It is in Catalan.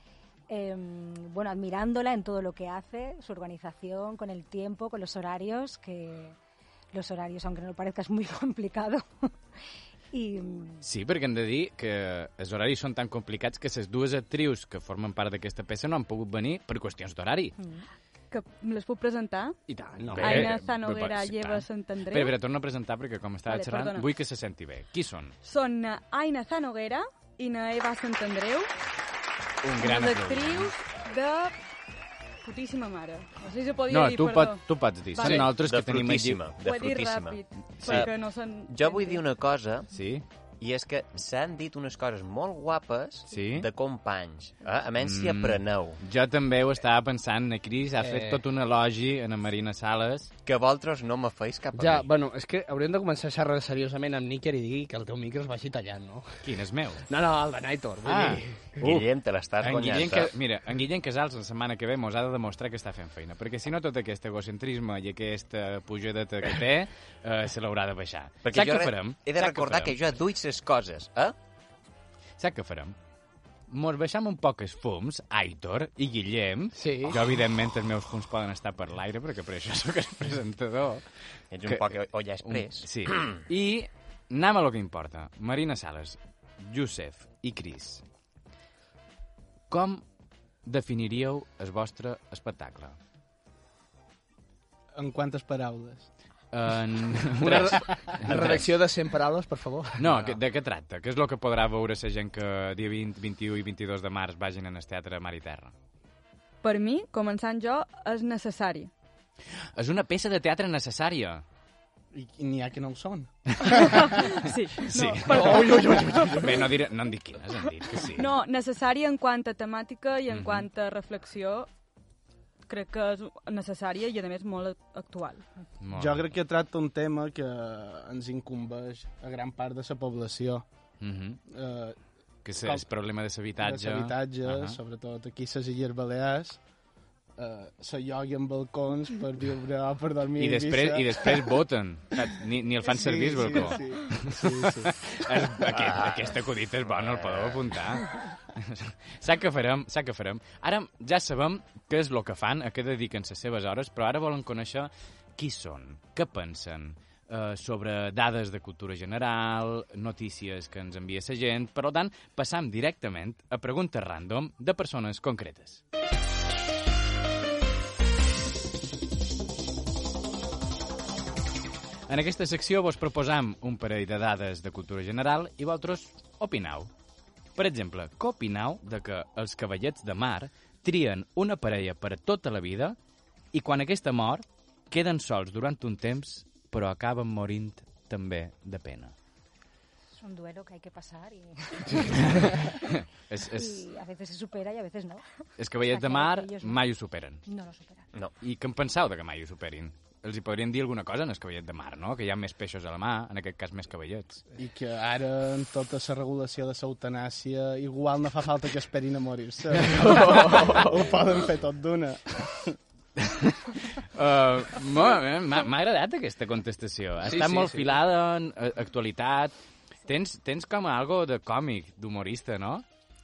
eh, bueno, admirándola en todo lo que hace, su organización, con el tiempo, con los horarios, que los horarios, aunque no lo parezca, es muy complicado. y mm, Sí, perquè hem de dir que els horaris són tan complicats que les dues actrius que formen part d'aquesta peça no han pogut venir per qüestions d'horari. Mm. Que les puc presentar? I tant, no. Bé, Aina eh, Zanoguera pots, Lleva tant. Sant Andreu. Espera, espera, torna a presentar perquè com estava Vale, xerrant perdona. vull que se senti bé. Qui són? Són eh, Aina Zanoguera i Naeva Sant Andreu, Un gran les aplaudiment. actrius de putíssima mare. No sé si ho podia No, dir, tu, perdó. pot, tu pots dir. Vale. Són nosaltres De que tenim aquí. frutíssima, Ho he dit ràpid, Sí. perquè no se'n... Jo vull dir una cosa. Sí? I és que s'han dit unes coses molt guapes Sí? de companys. Eh? A menys si Mm. apreneu. Jo també ho estava pensant, na Cris ha fet Eh. tot un elogi a na Marina Sales. Que vosaltres no me feis cap Ja, bueno, és que hauríem de començar a xerrar seriosament amb Níker i dir que el teu micro es vagi tallant, no? Quin és meu? No, no, el de Naitor, vull Ah. dir... Guillem, te l'estàs En guanyant. Guillem, que, eh? mira, en Guillem Casals la setmana que ve mos ha de demostrar que està fent feina, perquè si no tot aquest egocentrisme i aquesta pujadeta que té eh, se l'haurà de baixar. Perquè Saps jo què re- farem? he de Saps què recordar que farem? jo duig les coses, eh? Saps què farem? Mos baixam un poc els fums, Aitor i Guillem. Sí. Jo, evidentment, els meus fums poden estar per l'aire, perquè per això sóc el presentador. Ets un poc olla express. Un- Sí. I anem a lo que importa. Marina Sales, Josep i Cris. Com definiríeu el vostre espectacle? En quantes paraules? En... Una Tres. re- En tres. redacció de 100 paraules, per favor. No, que- de què tracta? Què és el que podrà veure la gent que dia 20, 21 i 22 de març vagin en el Teatre Mar i Terra? Per mi, començant jo, és necessari. És una peça de teatre necessària. I i n'hi ha que no ho són. Sí. Sí. No, perdó. Bé, no, diré, no en dic quines, en dic que sí. No, necessari en quant a temàtica i en Mhm. quant a reflexió crec que és necessària i, a més, molt actual. Molt Jo bé. crec que tracta un tema que ens incumbeix a gran part de la població. Mhm. eh, Que és el problema de l'habitatge. Habitatge, Ah, ah. sobretot aquí a les Illes Balears, eh, se llogui amb balcons per viure o per dormir I a després, Eivissa. I després voten. Saps? Ni, ni el fan Sí, servir, el sí, balcó. sí. Sí, Ah, sí. Es- Aquest, aquest acudit és bon, el podeu apuntar. Sap que farem, sap que farem. Ara ja sabem què és el que fan, a què dediquen les seves hores, però ara volen conèixer qui són, què pensen, eh, sobre dades de cultura general, notícies que ens envia la gent, per tant, passam directament a preguntes random de persones concretes. En aquesta secció vos proposam un parell de dades de cultura general i vosaltres opinau. Per exemple, què opinau de que els cavallets de mar trien una parella per a tota la vida i quan aquesta mor queden sols durant un temps però acaben morint també de pena. Es un duelo que hay que pasar y, Es- es- y a veces se supera y a veces no. Els cavallets de Aquello mar que ellos no- mai ho superen. No lo superan. No. I què en penseu de que mai ho superin? Els hi podrien dir alguna cosa en el cavallet de mar, no? Que hi ha més peixos a la mà, en aquest cas més cavallets. I que ara, en tota la regulació de l'eutanàsia, igual no fa falta que esperin a morir-se. Ho poden fer tot d'una. Uh, Eh, M'ha m'ha agradat aquesta contestació. Ha Sí, estat sí, molt sí. filada en eh, actualitat. Tens, tens com a algo de còmic, d'humorista, no?